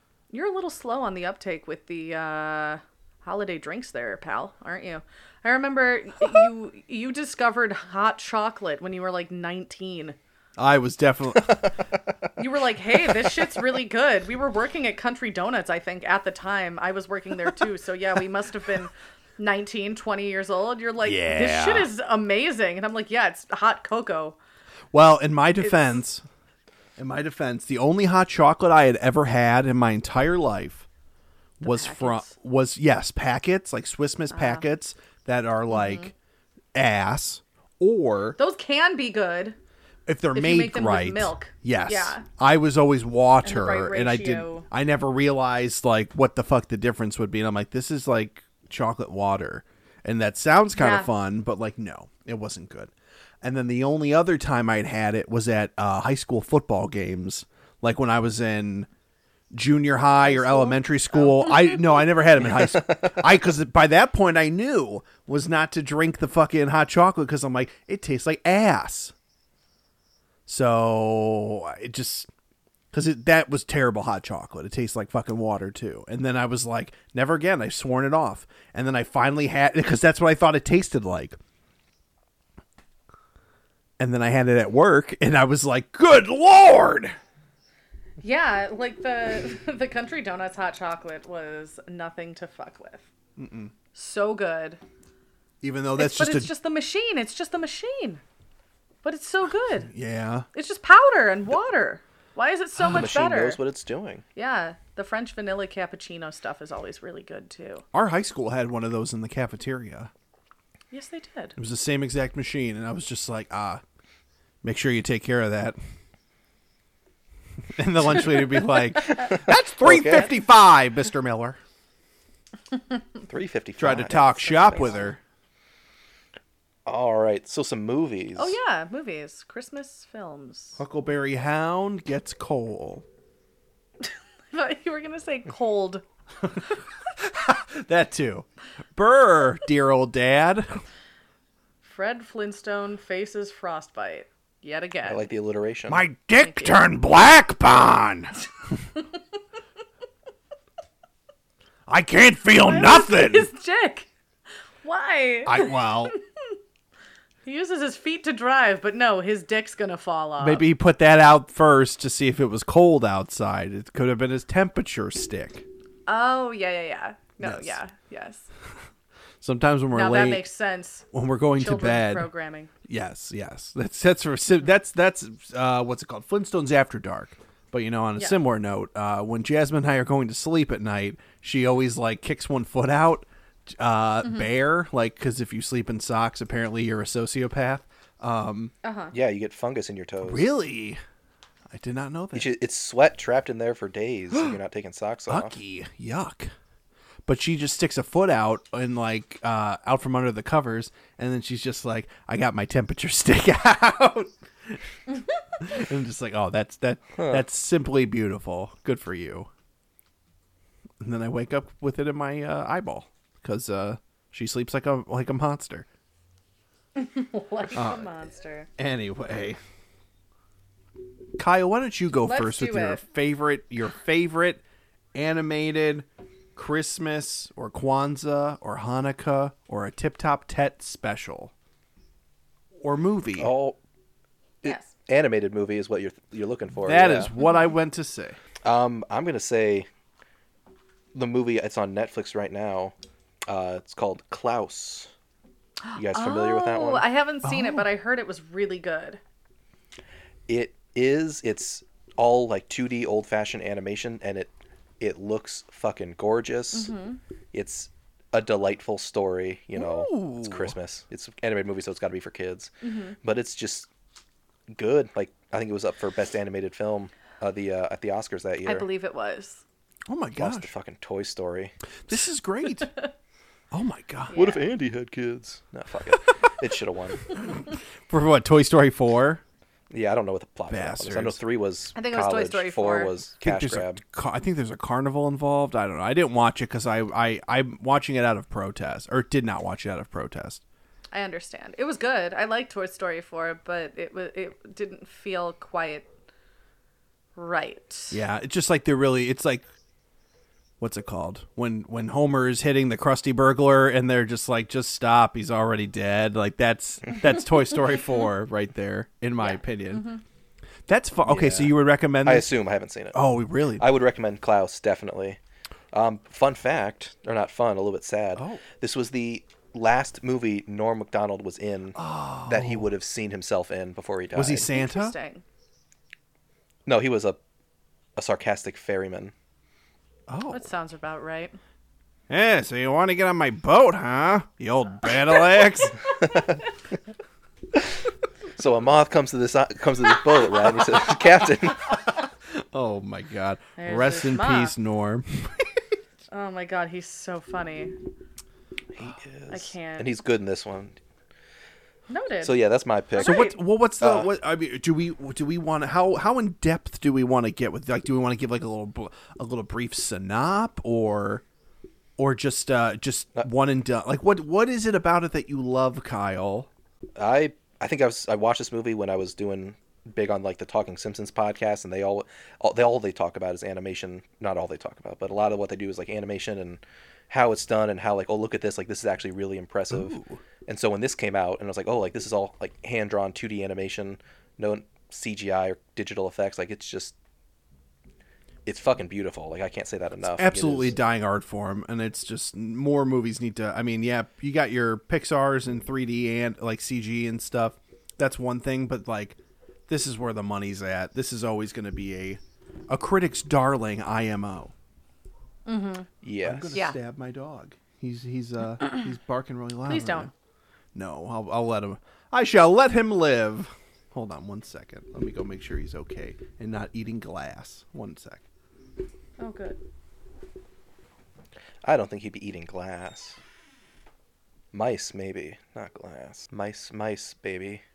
you're a little slow on the uptake with the uh holiday drinks there, pal, aren't you? I remember you you discovered hot chocolate when you were like 19. I was definitely. You were like, "Hey, this shit's really good." We were working at Country Donuts, I think, at the time. I was working there too. So yeah, we must have been 19, 20 years old. You're like, "This Yeah. shit is amazing." And I'm like, "Yeah, it's hot cocoa." Well, in my defense, in my defense, the only hot chocolate I had ever had in my entire life was from packets? Uh-huh. was yes packets like Swiss Miss packets that are Mm-hmm. like ass or Those can be good. if they're you made make them with right milk. yes Yeah. I was always water right and, I did ratio. I never realized like what the fuck the difference would be and I'm like this is like chocolate water and that sounds kind of Yeah. fun but like no it wasn't good and then the only other time I'd had it was at uh, high school football games like when I was in junior high or elementary school. Oh. I no, I never had them in high school. I because by that point I knew was not to drink the fucking hot chocolate because I'm like it tastes like ass. So it just because it that was terrible hot chocolate. It tastes like fucking water too. And then I was like, never again. I've sworn it off. And then I finally had because that's what I thought it tasted like. And then I had it at work, and I was like, "Good lord!" Yeah, like the the country donuts hot chocolate was nothing to fuck with. Mm-mm. So good. Even though that's It's- but just a it's just the machine. It's just the machine. But it's so good. yeah. It's just powder and water. Why is it so The much machine better? knows what it's doing. Yeah, the French vanilla cappuccino stuff is always really good too. Our high school had one of those in the cafeteria. Yes, they did. It was the same exact machine, and I was just like, ah, make sure you take care of that. and the lunch lady would be like, that's three fifty five, Mister Miller. Three fifty. Tried to talk shop with her. All right, so some movies. Oh yeah, movies, Christmas films. Huckleberry Hound gets coal. I thought you were gonna say cold. That too. Burr, dear old dad. Fred Flintstone faces frostbite yet again. I like the alliteration. My dick turned black, Bon. I can't feel nothing. his dick. Why? I well. He uses his feet to drive, but no, his dick's gonna fall off. Maybe he put that out first to see if it was cold outside. It could have been his temperature stick. Oh yeah, yeah, yeah. No, Yes. yeah, yes. Sometimes when we're Now late, that makes sense. when we're going to Children's bed, programming. yes, yes, that's that's for si- that's that's uh, what's it called? Flintstones After Dark. But you know, on a Yeah. similar note, uh, when Jasmine and I are going to sleep at night, she always like kicks one foot out, uh, Mm-hmm. bare, like because if you sleep in socks, apparently you're a sociopath. Um, yeah, you get fungus in your toes. really, I did not know that. You should- It's sweat trapped in there for days if you're not taking socks off. Bucky, yuck. But she just sticks a foot out and like uh, out from under the covers, and then she's just like, "I got my temperature stick out." and I'm just like, "Oh, that's that. That's simply beautiful. Good for you." And then I wake up with it in my uh, eyeball because uh, she sleeps like a like a monster. Like Uh, a monster. Anyway, Kyle, why don't you go Let's first with do your it. favorite, your favorite animated Christmas or Kwanzaa or Hanukkah or a Tip Top Tet special or movie? All Yes. animated movie is what you're you're looking for. That is yeah. what I went to say. Um, I'm gonna say the movie. It's on Netflix right now. Uh, it's called Klaus. You guys familiar with that Oh, one? I haven't seen it, but I heard it was really good. it is it's all like 2d old-fashioned animation and it it looks fucking gorgeous Mm-hmm. it's a delightful story you know it's christmas it's an animated movie so it's got to be for kids Mm-hmm. but it's just good like i think it was up for best animated film uh, the uh, at the oscars that year I believe it was. Oh my lost the gosh, fucking toy story this is great! oh my god, what if andy had kids no fuck it it should have won for what Toy Story four? yeah i don't know what the plot of that one is. i know Bastards. three was I think it was Toy college, Story four four. was I think cash there's a grab ca- I think there's a carnival involved. I don't know. I didn't watch it because I, I I'm watching it out of protest, or did not watch it out of protest. I understand. It was good. I liked Toy Story 4, but it was it didn't feel quite right. Yeah, it's just like they're really. It's like, what's it called when when Homer is hitting the crusty burglar and they're just like, just stop, he's already dead. Like that's that's Toy Story four right there, in my opinion. That's fun. Okay, so Mm-hmm. Yeah. you would recommend? i This? assume i haven't seen it oh, we really? I would recommend Klaus definitely. Um, fun fact, or not fun, a little bit sad. Oh. This was the last movie Norm Macdonald was in that he would have seen himself in before he died. Oh. was he Santa? Interesting. No, he was a a sarcastic ferryman. Oh. That sounds about right. Yeah, so you want to get on my boat, huh? You old battle axe. So a moth comes to this uh, comes to this boat, right? And he says, "Captain, oh my god. There's Rest this in moth. peace, Norm. Oh my god, he's so funny. he is." can't. And he's good in this one. Noted. So yeah, that's my pick. So Right. what? Well, what's the? Uh, what I mean, do we do we want to how how in depth do we want to get with like do we want to give like a little bl- a little brief synop or or just uh just one and done like what what is it about it that you love, Kyle? I I think I was I watched this movie when I was doing big on like the Talking Simpsons podcast, and they all, all they all they talk about is animation. Not all they talk about, but a lot of what they do is like animation and how it's done and how like oh look at this like this is actually really impressive. And so when this came out, and I was like oh like this is all like hand drawn 2D animation, no CGI or digital effects. Like it's just it's fucking beautiful. Like I can't say that enough. It Absolutely is- dying art form, and it's just more movies need to. I mean, yeah, you got your Pixar's and 3D and like CG and stuff. That's one thing, but like this is where the money's at. This is always going to be a a critic's darling IMO. yes. gonna Yeah. stab my dog. He's he's uh he's barking really loud. Please right don't. now. No, I'll I'll let him. I shall let him live. Hold on one second. Let me go make sure he's okay and not eating glass. One sec. Oh good. I don't think he'd be eating glass. Mice, maybe, not glass. Mice, mice, baby.